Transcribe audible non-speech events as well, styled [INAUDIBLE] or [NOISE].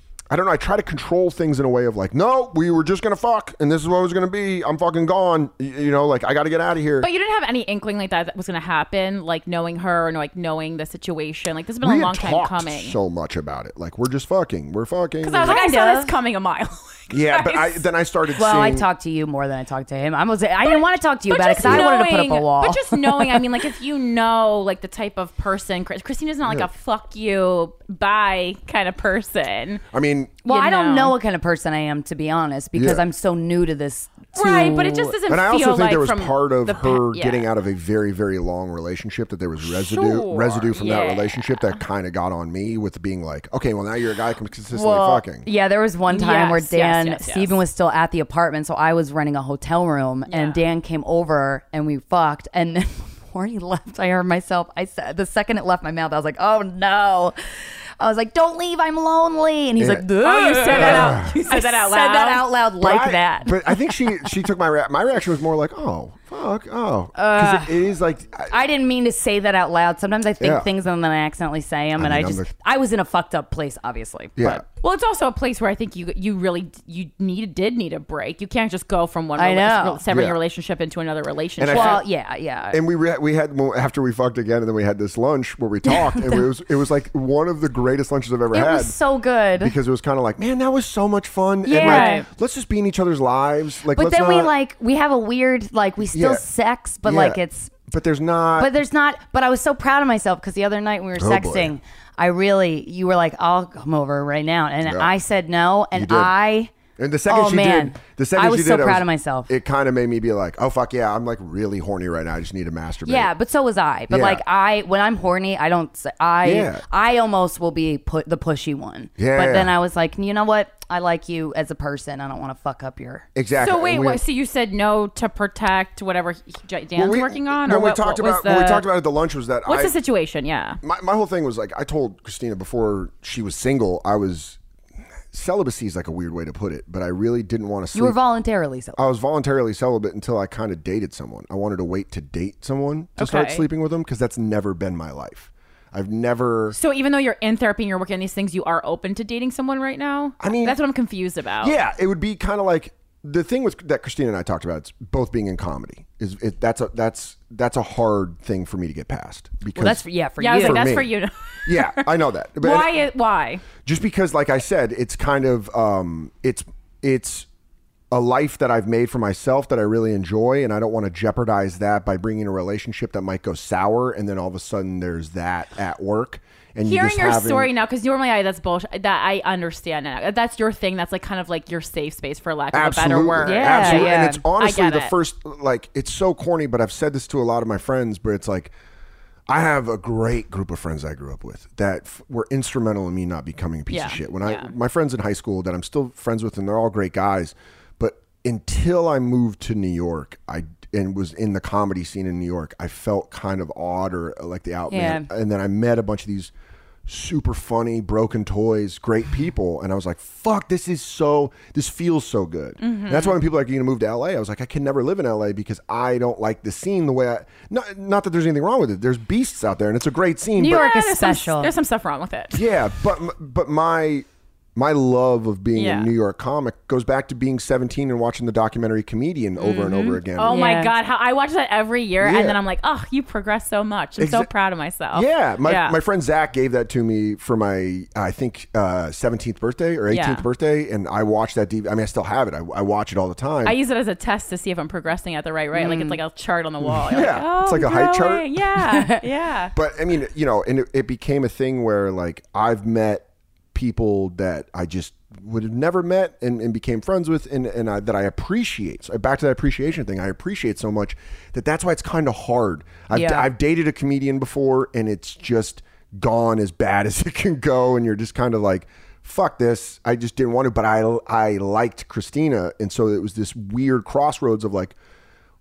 I don't know. I try to control things in a way of like, no, we were just gonna fuck, and this is what it was gonna be. I'm fucking gone. Y- You know, like I got to get out of here. But you didn't have any inkling like that, that was going to happen, like knowing her and like knowing the situation. Like this has been we a long had time talked coming. so much about it. Like we're just fucking, we're fucking. Because I was we're- like, I saw Kinda. this coming a mile. [LAUGHS] yeah, but I, then I started. Well, I seeing, talked to you more than I talked to him. I was I didn't want to talk to you But about it because just I wanted to put up a knowing- wall. But [LAUGHS] just knowing, I mean, like if you know, like the type of person, Chris, Christina's not like a fuck you, bye kind of person, I mean, well, you I don't know. know what kind of person I am to be honest because Yeah. I'm so new to this. right? But to- it just doesn't. and I also feel think like there was from part of the pa- her yeah. getting out of a very, very long relationship that there was residue, Sure, residue from yeah. that relationship that kind of got on me with being like, okay, well now you're a guy com- consistently fucking. Yeah, there was one time where Yes, yes, Dan, yes, yes. Steven was still at the apartment, so I was renting a hotel room, and Dan came over and we fucked, and then [LAUGHS] before he left, I heard myself. I said the second it left my mouth, I was like, "Oh no!" I was like, "Don't leave, I'm lonely," and he's Yeah. like, Oh, you said that [SIGHS] "Ugh." out. You said that out loud. Said that out loud But like I- that. But I think she she took my rea- my reaction was more like, oh fuck, oh, 'Cause Uh, it- it is like I, I didn't mean to say that out loud. Sometimes I think Yeah. things and then I accidentally say them, and mean, I I'm just the- I was in a fucked up place, obviously. yeah. but- Well, it's also a place where I think you you really you need did need a break. You can't just go from one I rela- know. severing Yeah. a relationship into another relationship. I well, feel- yeah, yeah. and we re- we had well, after we fucked again, and then we had this lunch where we [LAUGHS] talked, and it was it was like one of the greatest lunches I've ever it had. was so good. because it was kind of like, man, that was so much fun. Yeah. And like, let's just be in each other's lives. Like, but let's then we not- like we have a weird like we still Yeah. sex, but Yeah. like it's But there's not. but there's not. But I was so proud of myself because the other night we were Oh, boy. sexting. I really you were like I'll come over right now, and Yeah. I said no, and did. I and the second oh, she man. did, the second I was she did, so I proud of myself. It kind of made me be like, oh fuck yeah, I'm like really horny right now. I just need to masturbate. Yeah, but so was I. But Yeah. like I, when I'm horny, I don't. s- I Yeah. I almost will be put the pushy one. Yeah. But then I was like, you know what? I like you as a person. I don't want to fuck up your. exactly. so wait, And we- what, so you said no to protect whatever he, J- Dan's when we- working on, When or we what, talked what was about when we the- talked about it at the lunch was that What's I, the situation? Yeah. my, my whole thing was like I told Christina before she was single, I was celibacy is like a weird way to put it, but I really didn't want to sleep. You were voluntarily so. I was voluntarily celibate until I kind of dated someone. I wanted to wait to date someone to start Okay. sleeping with them because that's never been my life. I've never. So even though you're in therapy and you're working on these things, you are open to dating someone right now. I mean- that's what I'm confused about. Yeah, it would be kind of like the thing with that Christina and I talked about. It's both being in comedy. Is it, that's a that's that's a hard thing for me to get past because Well, that's yeah for yeah. I you. was like, that's me. for you. to- [LAUGHS] yeah, I [LAUGHS] know that. But why? it- why? just because like i said it's kind of um it's it's a life that i've made for myself that i really enjoy and i don't want to jeopardize that by bringing a relationship that might go sour and then all of a sudden there's that at work and you Hearing just your having- story now, because normally I that's bullshit. That I understand now. That's your thing. That's like kind of like your safe space for lack of absolutely, a better word. Yeah, absolutely. yeah. and it's honestly get the it. first like it's so corny but i've said this to a lot of my friends but it's like I have a great group of friends I grew up with that f- were instrumental in me not becoming a piece Yeah, of shit. When I yeah. my friends in high school that I'm still friends with, and they're all great guys, but until I moved to New York, I and was in the comedy scene in New York, I felt kind of odd or uh, like the out man. And then I met a bunch of these super funny broken toys great people and i was like fuck this is so this feels so good Mm-hmm. and that's why when people are like you're gonna move to la i was like i can never live in la because i don't like the scene the way i not, not that there's anything wrong with it there's beasts out there and it's a great scene New but York Yeah, is there's some- special. there's some stuff wrong with [LAUGHS] it. yeah, but m- but my my love of being Yeah. a New York comic goes back to being 17 and watching the documentary Comedian over and over again. Oh my Yeah. god! How I watch that every year, Yeah. and then I'm like, oh, you progress so much. I'm so Exa- proud of myself. yeah, my, my friend Zach gave that to me for my I think uh, 17th birthday or 18th Yeah. birthday, and I watched that DVD. I mean, I still have it. I, I watch it all the time. I use it as a test to see if I'm progressing at the right rate. Like it's like a chart on the wall. You're Mm. Yeah, like, it's "Oh, like I'm a height chart." growing." [LAUGHS] Yeah, yeah. but I mean, you know, and it, it became a thing where like I've met people that I just would have never met and, and became friends with and, and I, that I appreciate. So back to that appreciation thing, I appreciate so much that that's why it's kind of hard. I've, Yeah. I've dated a comedian before and it's just gone as bad as [LAUGHS] it can go. And you're just kind of like, fuck this. I just didn't want to, but I, I liked Christina. And so it was this weird crossroads of like,